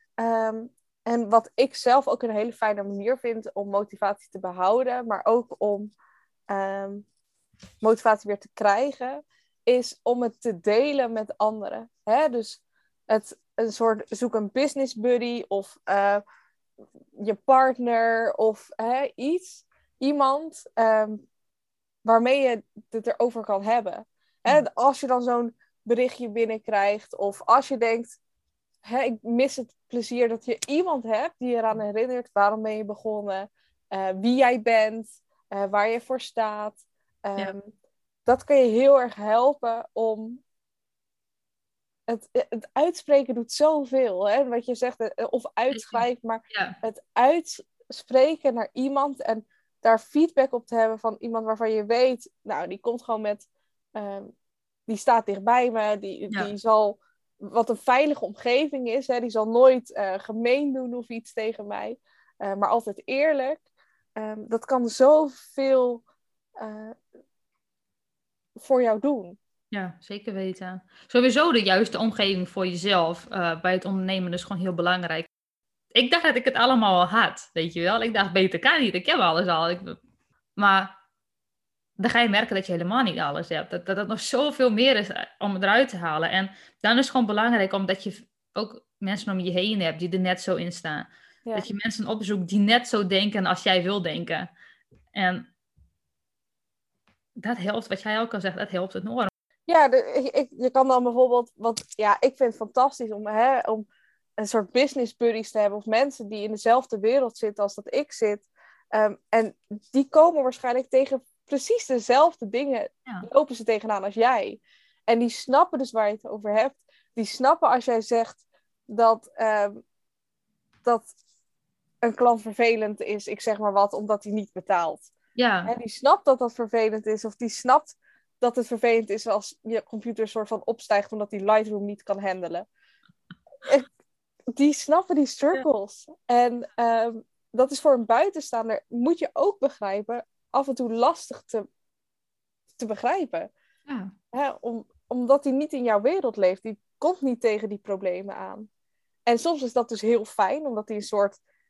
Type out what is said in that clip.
ehm, en wat ik zelf ook een hele fijne manier vind om motivatie te behouden, maar ook om ehm, motivatie weer te krijgen, is om het te delen met anderen. Hè? Dus het, een soort, zoek een business buddy of eh, je partner of hè, iets, iemand ehm, waarmee je het erover kan hebben. Hè? Als je dan zo'n berichtje binnenkrijgt. Of als je denkt, hè, ik mis het plezier dat je iemand hebt die je eraan herinnert. Waarom ben je begonnen? eh, wie jij bent. eh, waar je voor staat. Ehm, Dat kan je heel erg helpen om... Het, het uitspreken doet zoveel. Hè? Wat je zegt, eh, of uitschrijven, maar ja, het uitspreken naar iemand en daar feedback op te hebben van iemand waarvan je weet, nou, die komt gewoon met, ehm, die staat dichtbij me, die, Ja. die zal, wat een veilige omgeving is, hè, die zal nooit eh, gemeen doen of iets tegen mij, eh, maar altijd eerlijk. Ehm, dat kan zoveel eh voor jou doen. ja, zeker weten. Sowieso de juiste omgeving voor jezelf bij het ondernemen is gewoon heel belangrijk. Ik dacht dat ik het allemaal al had, weet je wel. Ik dacht, beter kan niet, ik heb alles al. Ik, maar dan ga je merken dat je helemaal niet alles hebt. Dat, dat nog zoveel meer is eh, om eruit te halen. En dan is het gewoon belangrijk omdat je ook mensen om je heen hebt die er net zo in staan. Ja. Dat je mensen opzoekt die net zo denken als jij wil denken. En dat helpt, wat jij ook al zegt, dat helpt enorm. Ja, de, ik, ik- je kan dan bijvoorbeeld, want ja, ik vind het fantastisch om, hè, om een soort business buddies te hebben of mensen die in dezelfde wereld zitten als dat ik zit. Ehm, en die komen waarschijnlijk tegen precies dezelfde dingen, Ja. lopen ze tegenaan als jij. En die snappen dus waar je het over hebt. Die snappen als jij zegt dat, ehm, dat een klant vervelend is, ik zeg maar wat, omdat hij niet betaalt. Ja, Hè, die snapt dat dat vervelend is. Of die snapt dat het vervelend is als je computer soort van opstijgt omdat die Lightroom niet kan handelen. Die snappen die circles. En ehm, dat is voor een buitenstaander, moet je ook begrijpen, af en toe lastig te, te begrijpen. ja. Hè, om, omdat hij niet in jouw wereld leeft. Die komt niet tegen die problemen aan. En soms is dat dus heel fijn, omdat hij een soort